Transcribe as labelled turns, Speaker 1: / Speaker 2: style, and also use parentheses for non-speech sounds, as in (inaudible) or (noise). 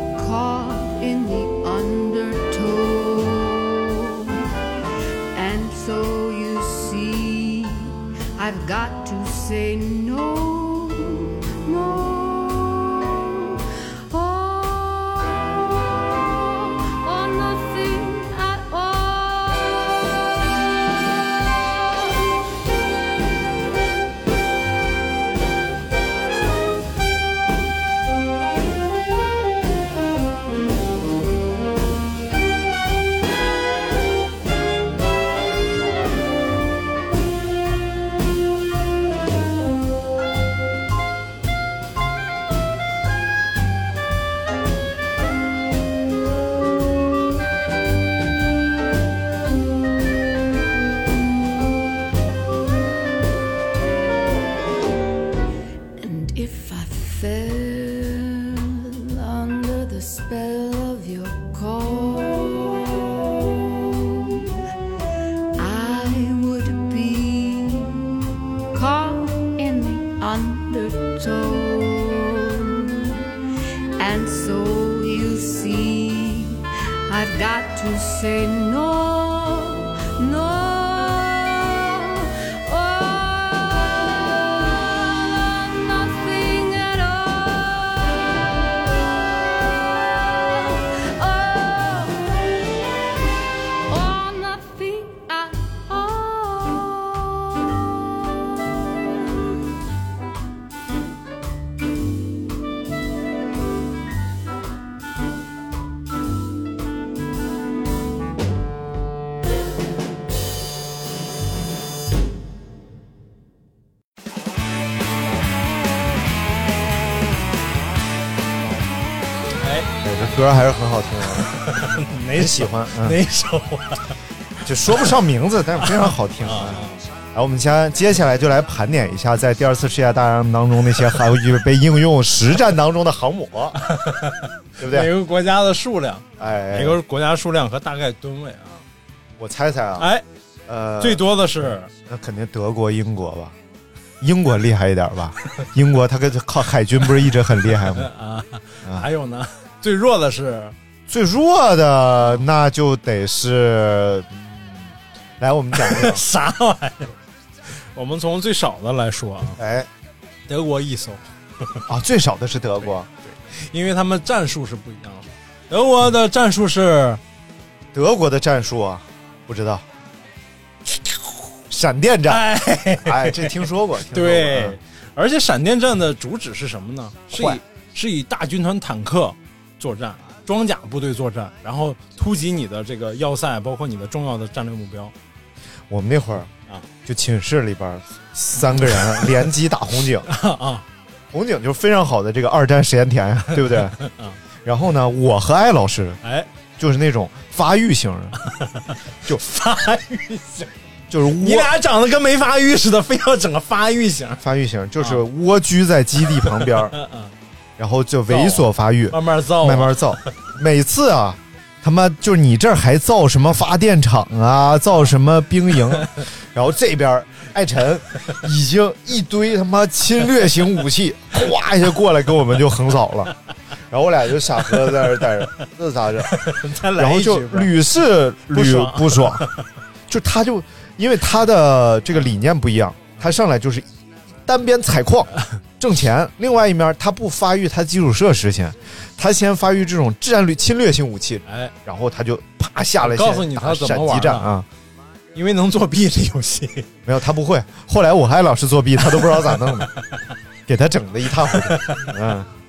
Speaker 1: caught in the undertow. I've got to say
Speaker 2: (laughs)
Speaker 1: no more. Oh, All or oh, nothing at all. And if I fell under the spell of your call, I would be caught in the undertow. And so you see, I've got to say no, no. Oh, or nothing at all. Oh, or nothing at all.
Speaker 2: 哎，
Speaker 3: 哎这歌还是很好听的，
Speaker 2: (laughs) 哪
Speaker 3: 很喜欢。嗯
Speaker 2: 哪首啊？
Speaker 3: 就说不上名字，但是非常好听啊。然后我们先接下来就来盘点一下，在第二次世界大战当中那些韩语被应用实战当中的航
Speaker 2: (laughs)
Speaker 3: 母，对不
Speaker 2: 每
Speaker 3: 对？
Speaker 2: 个国家的数量，
Speaker 3: 哎，
Speaker 2: 每个国家数量和大概吨位啊？
Speaker 3: 我猜猜啊，
Speaker 2: 哎，
Speaker 3: 呃，
Speaker 2: 最多的是
Speaker 3: 那肯定德国、英国吧，英国厉害一点吧，英国它跟靠海军不是一直很厉害吗？ (laughs)
Speaker 2: 啊，还有呢，最弱的是，
Speaker 3: 最弱的那就得是，嗯来我们讲一讲
Speaker 2: 啥玩意儿？我们从最少的来说啊，
Speaker 3: (laughs) 哎
Speaker 2: 德国一艘，
Speaker 3: 啊，最少的是德国，
Speaker 2: 因为他们战术是不一样的。德国的战术是
Speaker 3: 德国的战术啊，不知道，闪电战，
Speaker 2: 哎，
Speaker 3: 哎，这听说过，听说过
Speaker 2: 对
Speaker 3: 嗯，
Speaker 2: 而且闪电战的主旨是什么呢？是以
Speaker 3: 快
Speaker 2: 是以大军团坦克作战、装甲部队作战，然后突击你的这个要塞，包括你的重要的战略目标。
Speaker 3: 我们那会儿
Speaker 2: 啊，
Speaker 3: 就寝室里边三个
Speaker 2: (laughs)
Speaker 3: 人联机打红警，
Speaker 2: 啊，
Speaker 3: 红警就是非常好的这个二战实验田
Speaker 2: (laughs)
Speaker 3: 呀，对不对？
Speaker 2: 啊
Speaker 3: 然后呢，我和艾老师
Speaker 2: 哎，
Speaker 3: 就是那种发育型
Speaker 2: (laughs)
Speaker 3: 人，
Speaker 2: 发育型，
Speaker 3: 就是
Speaker 2: 你
Speaker 3: 窝
Speaker 2: 俩长得跟没发育似的，非要整个发育型，
Speaker 3: 发育型，就是蜗居在基地旁
Speaker 2: (laughs)
Speaker 3: 边
Speaker 2: 嗯
Speaker 3: 儿，然后就猥琐发育，
Speaker 2: 慢慢造啊，
Speaker 3: 慢慢造。每次啊，他妈就是你这儿还造什么发电厂啊，造什么兵营，然后这边儿艾辰已经一堆他妈侵略型武器，咵一下过来给我们就横扫了。然后我俩就傻呵呵在那儿待着，这咋整？
Speaker 2: 再
Speaker 3: 然
Speaker 2: 来
Speaker 3: 后
Speaker 2: 一
Speaker 3: 就
Speaker 2: 局吧。
Speaker 3: 屡试
Speaker 2: 不
Speaker 3: 屡
Speaker 2: 爽
Speaker 3: 不爽，
Speaker 2: (laughs)
Speaker 3: 就他就因为他的这个理念不一样，他上来就是单边采
Speaker 2: (laughs)
Speaker 3: 矿挣钱，另外一面他不发育他基础设施先，他先发育这种战略侵略性武器，
Speaker 2: 哎，
Speaker 3: 然后他就啪下来
Speaker 2: 我告诉
Speaker 3: 先
Speaker 2: 你
Speaker 3: 打
Speaker 2: 他怎么
Speaker 3: 闪击
Speaker 2: 玩
Speaker 3: 战
Speaker 2: 的
Speaker 3: 啊，
Speaker 2: 因为能作弊这游戏，
Speaker 3: 没有他不会，后来我还老师作弊，他都不知道咋
Speaker 2: (laughs)
Speaker 3: 弄的，给他整的一塌糊涂，嗯。